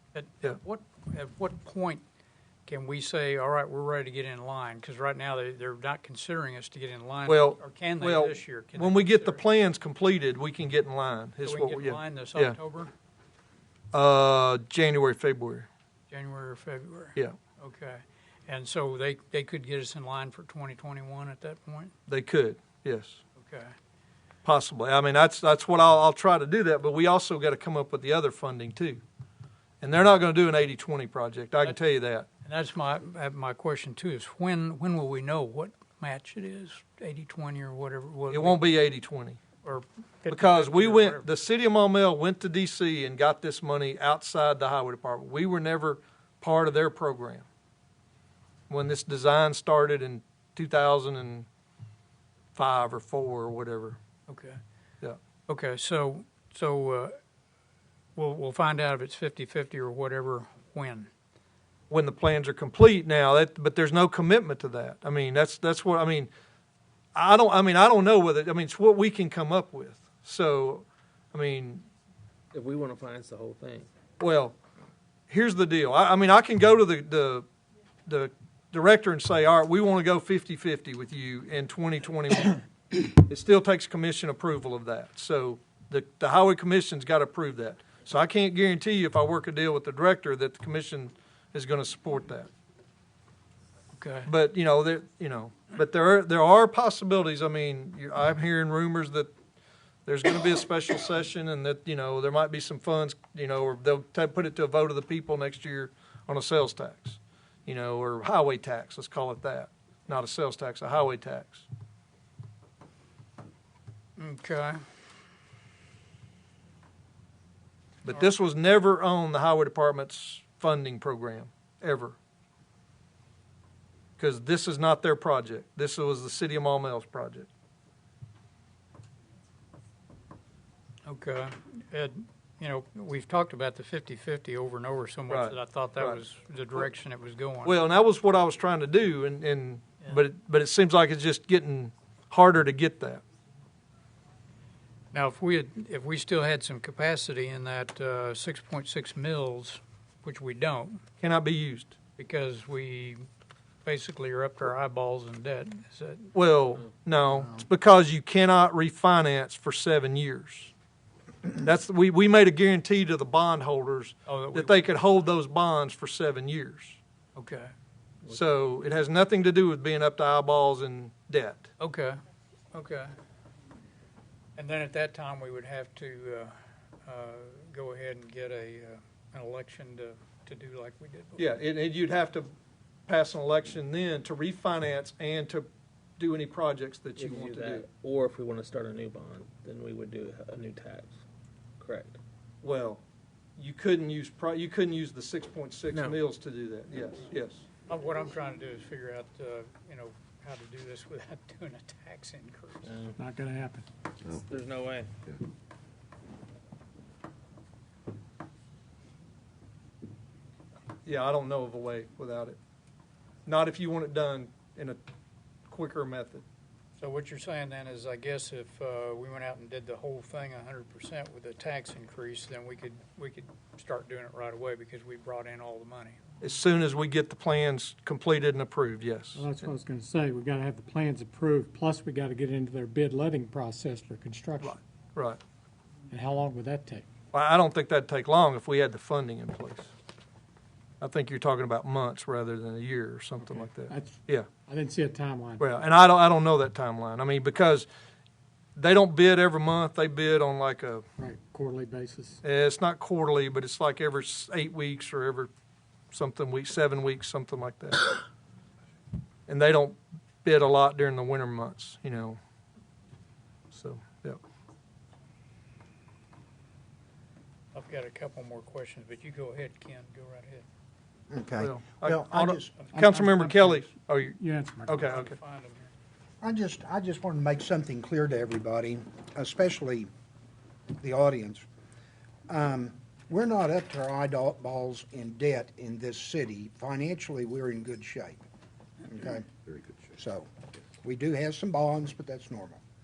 At, Yeah. at what, at what point can we say, all right, we're ready to get in line? Because right now, they, they're not considering us to get in line. Well, Or can they well, this year? Can When they we get the consider plans completed, we can get in line. us? is So we what can get yeah. in line this Yeah. October, Uh, January, February, January or February? yeah. Okay. And so they, they could get us in line for 2021 at that point? They could, yes, Okay. possibly. I mean, that's, that's what I'll, I'll try to do that, but we also got to come up with the other funding too. And they're not going to do an 80-20 project, I can tell you that. And that's my, uh, my question too, is when, when will we know what match it is, 80-20 or whatever? what It we- won't be 80-20. or 50-50 Because we or went, whatever. the city of Mont Mel went to DC and got this money outside the highway department. We were never part of their program. When this design started in two thousand and five or four or whatever. Okay. Yeah. Okay, so, so, uh, we'll, we'll find out if it's fifty-fifty or whatever when. When the plans are complete now, that, but there's no commitment to that. I mean, that's, that's what, I mean, I don't, I mean, I don't know whether, I mean, it's what we can come up with. So, I mean, If we want to finance the whole thing. Well, here's the deal. I, I mean, I can go to the, the, the director and say, all right, we want to go 50-50 with you in 2021. It still takes commission approval of that. So the, the highway commission's got to approve that. So I can't guarantee you if I work a deal with the director that the commission is going to support that. Okay, But, you know, there, you know, but there are, there are possibilities. I mean, you- I'm hearing rumors that there's gonna be a special session and that, you know, there might be some funds, you know, or they'll ta- put it to a vote of the people next year on a sales tax, you know, or highway tax, let's call it that. Not a sales tax, a highway tax. okay, But this was never on the highway department's funding program, ever. Because this is not their project. This was the city of Mall Mel's project. okay. Ed, you know, we've talked about the fifty-fifty over and over so Right, much that I thought that right. was the direction it was going. Well, and that was what I was trying to do, and, and but it, but it seems like it's just getting harder to get that. Now, if we had, if we still had some capacity in that, uh, six point six mils, which we don't, Cannot be used. because we basically are up to our eyeballs in debt, is that, Well, Hmm. no, it's because you cannot refinance for seven years. That's we we made a guarantee to the bondholders oh, that we- that they could hold those bonds for seven years. okay, So it has nothing to do with being up to eyeballs in debt. Okay, okay. And then at that time, we would have to uh, uh, go ahead and get a, uh, an election to, to do like we did. before. Yeah, and, and you'd have to pass an election then to refinance and to do any projects that you if we want to that, do. Or if we want to start a new bond, then we would do a new tax. Correct. Well, you couldn't use, pri- you couldn't use the six point six No. mills to do that, yes, yes. Uh, What I'm trying to do is figure out, uh, you know, how to do this without doing a tax increase. Not gonna happen. There's no way. Yeah, I don't know of a way without it. Not if you want it done in a quicker method. So what you're saying then is, I guess if uh, we went out and did the whole thing hundred percent with a tax increase, then we could, we could start doing it right away because we brought in all the money. As soon as we get the plans completed and approved, yes. Well, that's what I was gonna say. We gotta have the plans approved, plus we gotta get into their bid letting process for construction. Right. And how long would that take? Well, I don't think that'd take long if we had the funding in place. I think you're talking about months rather than a year or something like that. That's, Yeah. I didn't see a timeline. Well, and I don't, I don't know that timeline. I mean, because they don't bid every month, they bid on like a Right, quarterly basis. Eh, It's not quarterly, but it's like every s- eight weeks or every something week, seven weeks, something like that. And they don't bid a lot during the winter months, you know. So, yeah. I've got a couple more questions, but you go ahead, Ken, go right ahead. Okay. Well, I- Well, I I'll- just, Councilmember Kelly, oh, you, You answer my question. okay, okay. Find 'em here. I just, I just want to make something clear to everybody, especially the audience. Um, We're not up to our eyeballs in debt in this city. Financially, we're in good shape, okay? Very good shape. So, we do have some bonds, but that's normal.